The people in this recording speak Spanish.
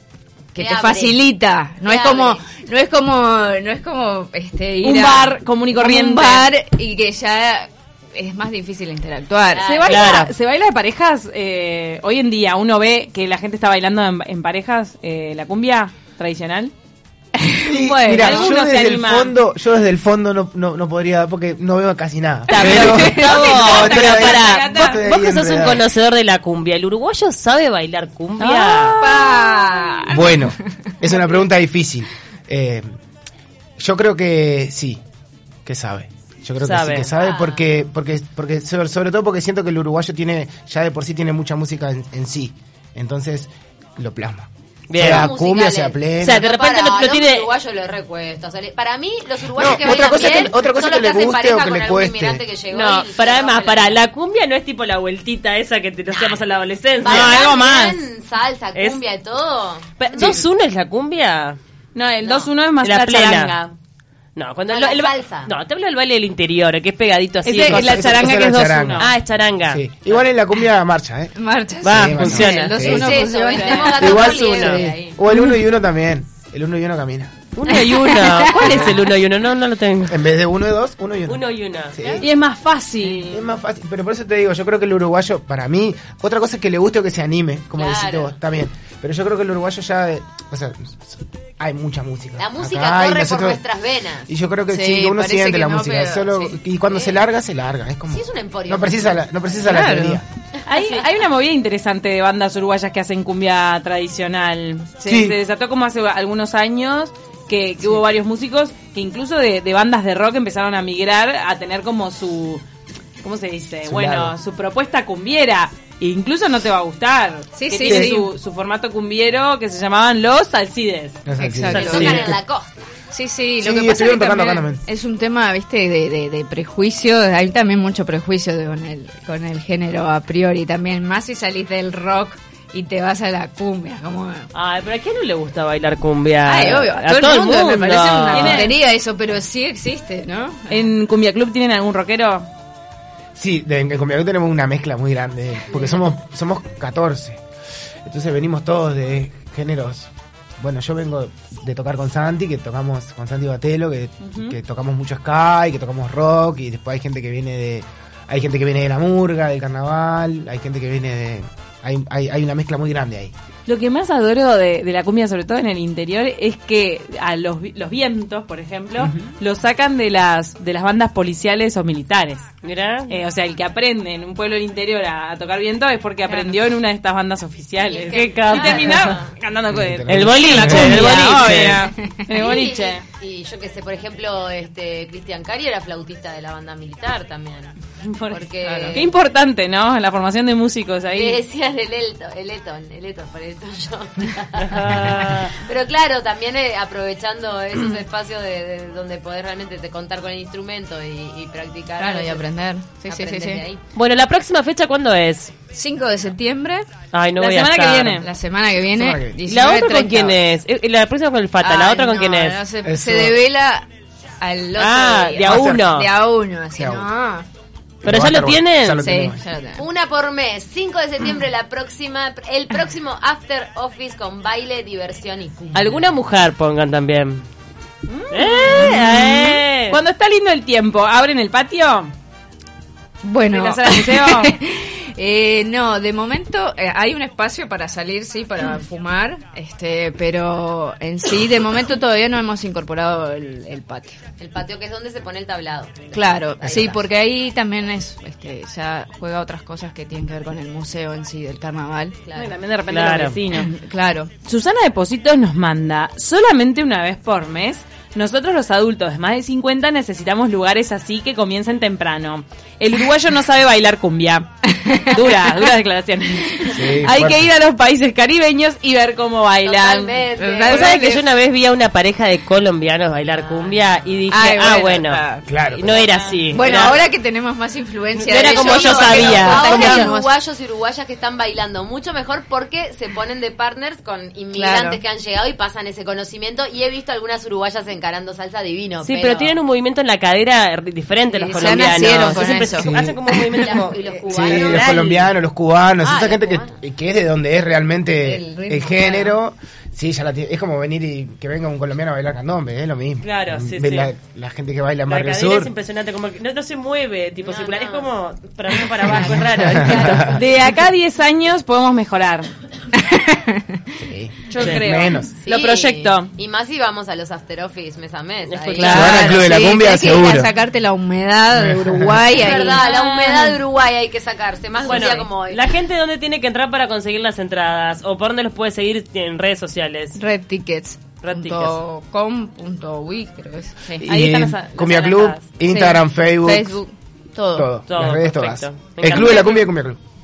que Te te, abre. facilita. No Te es como abre. no es como no es como este ir Un a- bar común y corriente. Un bar y que ya es más difícil interactuar. Claro. ¿Se baila, Claro. se baila de parejas? eh, hoy en día uno ve que la gente está bailando en, en parejas eh, la cumbia tradicional. Sí, Bueno, mira, yo algunos se desde el animan. fondo, yo desde el fondo no, no, no podría, porque no veo casi nada. Está, pero, Gustavo, No, pero estoy ahí- pará, estoy vos, ahí vos que sos un enredado. conocedor de la cumbia, ¿el uruguayo sabe bailar cumbia? Ah. Pa. Ah, Bueno, es una pregunta difícil. Eh, yo creo que sí, que sabe. Yo creo Sabe. Ah. que sí que sabe porque, porque, porque sobre, sobre todo porque siento que el uruguayo tiene, ya de por sí tiene mucha música en, en sí. Entonces, lo plasma. Bien. Sea Musicales. cumbia, sea plena. O sea, de repente Para, no- no a los tiene- uruguayos les recuesta. o sea, le- para mí, los uruguayos No, que otra bailan cosa bien que- otra cosa son los que le hacen guste pareja o que con le algún cueste. inmigrante que llegó No, y se para rompe además, la- para la cumbia no es tipo la vueltita esa que te hacíamos a la adolescencia. Bailar No, algo más. bien, Salsa, Es- cumbia y todo. Pe- ¿Dos uno es la cumbia? No, el No. 2-1 es más La la, plena. charanga. No, cuando No, lo- la el ba- salsa. No, te hablo del baile del interior, que es pegadito así. Ese es cosa- la esa- charanga esa que es es la 2-1. charanga. Ah, es charanga. Sí. Igual en la cumbia marcha, ¿eh? Ah, Marcha. Va, Sí, bueno. funciona. El dos Sí. uno Es eso, funciona. tenemos Ah, ganas Igual Otro sí. liebre ahí. O el uno y uno también. El uno y uno camina. Uno y uno. ¿Cuál es el uno y uno? No, no lo tengo. En vez de uno y dos, uno y uno. Uno y uno. Sí. Y es más fácil. Es más fácil, pero por eso te digo, yo creo que el uruguayo, para mí, otra cosa es que le guste o que se anime, como Claro. decís vos, está bien. Pero yo creo que el uruguayo ya, eh, o sea, hay mucha música. La música Acá hay, corre por nosotros- nuestras venas. Y yo creo que sí, Sí, que uno parece siente que la no, música. pero solo, sí. Y cuando se larga, se larga. Es como, Eh, Sí, es un emporio. No precisa la, no precisa la Claro. teoría. Hay, hay una movida interesante de bandas uruguayas que hacen cumbia tradicional. Se, Sí. se desató como hace algunos años que, que hubo varios músicos que incluso de, de bandas de rock empezaron a migrar a tener como su... ¿Cómo se dice? Su bueno, lado. su propuesta cumbiera. E incluso no te va a gustar. Sí, que sí, tiene sí. Su, su formato cumbiero que se llamaban Los Salcides. No sé, Exacto. sí, Que sí. tocan en la costa. Sí, sí, lo Sí, que pasa es que estuvieron tocando acá también también. es un tema, viste, de, de, de prejuicio, hay también mucho prejuicio de- con el, con el género a priori también, más si salís del rock y te vas a la cumbia, como... Ay, pero ¿a quién no le gusta bailar cumbia? Ay, obvio, a, todo, el mundo, me parece una Tiene- tontería eso, pero sí existe, ¿no? ¿En Cumbia Club tienen algún rockero? Sí, de- en Comiaco tenemos una mezcla muy grande, porque somos, somos 14. Entonces venimos todos de géneros. Bueno, yo vengo de tocar con Santi, que tocamos con Santi Batelo, que, que tocamos mucho Sky, que tocamos rock, y después hay gente que viene de. Hay gente que viene de la murga, del carnaval, hay gente que viene de. Hay, hay, hay una mezcla muy grande ahí. Lo que más adoro de, de la cumbia, sobre todo en el interior, es que a los, vi- los vientos, por ejemplo, los sacan de las, de las bandas policiales o militares. Mirá. Eh, o sea, el que aprende en un pueblo del interior a, a tocar viento es porque aprendió en una de estas bandas oficiales. Qué Y capo. terminaba cantando con él. El boliche, el boliche. En el boliche. Y, y yo que sé, por ejemplo, este Cristian Cari era flautista de la banda militar también. Porque- Qué importante, ¿no? La formación de músicos ahí. Le decían el Elton, el Elton, el Elton, para el Elton John. Ah. Pero claro, también eh, aprovechando esos espacios de, de donde podés realmente te contar con el instrumento y, y practicar. Claro, y Entonces, aprender. Sí, sí, sí, aprendés de sí. ahí. Bueno, ¿la próxima fecha cuándo es? 5 de septiembre, Ay, no La voy a semana que estar. viene. la semana que viene. semana que viene. ¿La otra con 19.30. quién es? Eh, La próxima con el Fata, ¿la Ay, otra con no, quién es? no se, Eso. se devela al otro Ah, día. de a Va a ser- uno. De a uno, así De a no. ¿Pero va ya a lo estar bueno. tienen? Ya lo Sí, tenemos. ya lo tenemos. Una por mes, 5 de septiembre la próxima, el próximo After Office con baile, diversión y cumbia. Alguna mujer pongan también. ¡Eh! ¡Eh! Cuando está lindo el tiempo, ¿abren el patio? ¿En Bueno, la sala de museo? eh, no, de momento eh, hay un espacio para salir, sí, para fumar, este, pero en sí, de momento todavía no hemos incorporado el, el patio. El patio que es donde se pone el tablado. Claro, Ahí sí, está. porque ahí también es, este, ya juega otras cosas que tienen que ver con el museo en sí, del carnaval. Ay, Claro. también de repente Claro. los vecinos. Claro. Susana Depositos nos manda, solamente una vez por mes, nosotros los adultos de más de 50 necesitamos lugares así que comiencen temprano. El uruguayo no sabe bailar cumbia. Dura, dura declaración. Sí, Hay fuerte. que ir a los países caribeños y ver cómo bailan. Totalmente. ¿Vos sabés que yo una vez vi a una pareja de colombianos bailar cumbia y dije, Ay, ah, bueno. bueno, ah, claro, no pero- era así. Bueno, Era- ahora que tenemos más influencia. No era de como ellos, yo porque nos sabía. gusta, Como Ahora hay digamos. uruguayos y uruguayas que están bailando mucho mejor porque se ponen de partners con inmigrantes Claro. que han llegado y pasan ese conocimiento. Y he visto algunas uruguayas encarando salsa divino. Sí, pero, tienen un movimiento en la cadera diferente los Y ya colombianos. nacieron con Siempre eso. se- Hacen como un movimiento como- eh, Y los- y los Sí, cubanos. los colombianos, los cubanos, Ah, esa los gente que, cubanos. que es de donde es realmente El el, ritmo, género. Sí, ya la tiene- es como venir y que venga un colombiano a bailar candombe, es lo mismo. Mm, Claro, sí, Ve sí. La, la gente que baila en La cadera Barrio Sur. es impresionante, como que no, no se mueve, tipo No, circular, no. es como para arriba para abajo, es raro. Claro, De acá a 10 años podemos mejorar. Sí. Yo Sí, creo. Menos. Sí. Lo proyecto. Y más si vamos a los after office mes a mes. ahí. Se van al Club de la Cumbia, tenés que ir a seguro. sacarte la humedad de Uruguay. Es ahí. verdad, la humedad de Uruguay hay que sacarse. Más un día como Ah. Bueno, hoy. la gente dónde tiene que entrar para conseguir las entradas o por dónde los puede seguir en redes sociales. Redtickets. Redtickets. punto com punto uy, creo que es. Sí. Ahí Y están las- las Cumbia entradas. Club, Instagram, Sí. Facebook, Facebook, todo. todo. Todo, las redes perfecto. Me todas. El encanta. Club de la Cumbia y Cumbia Club.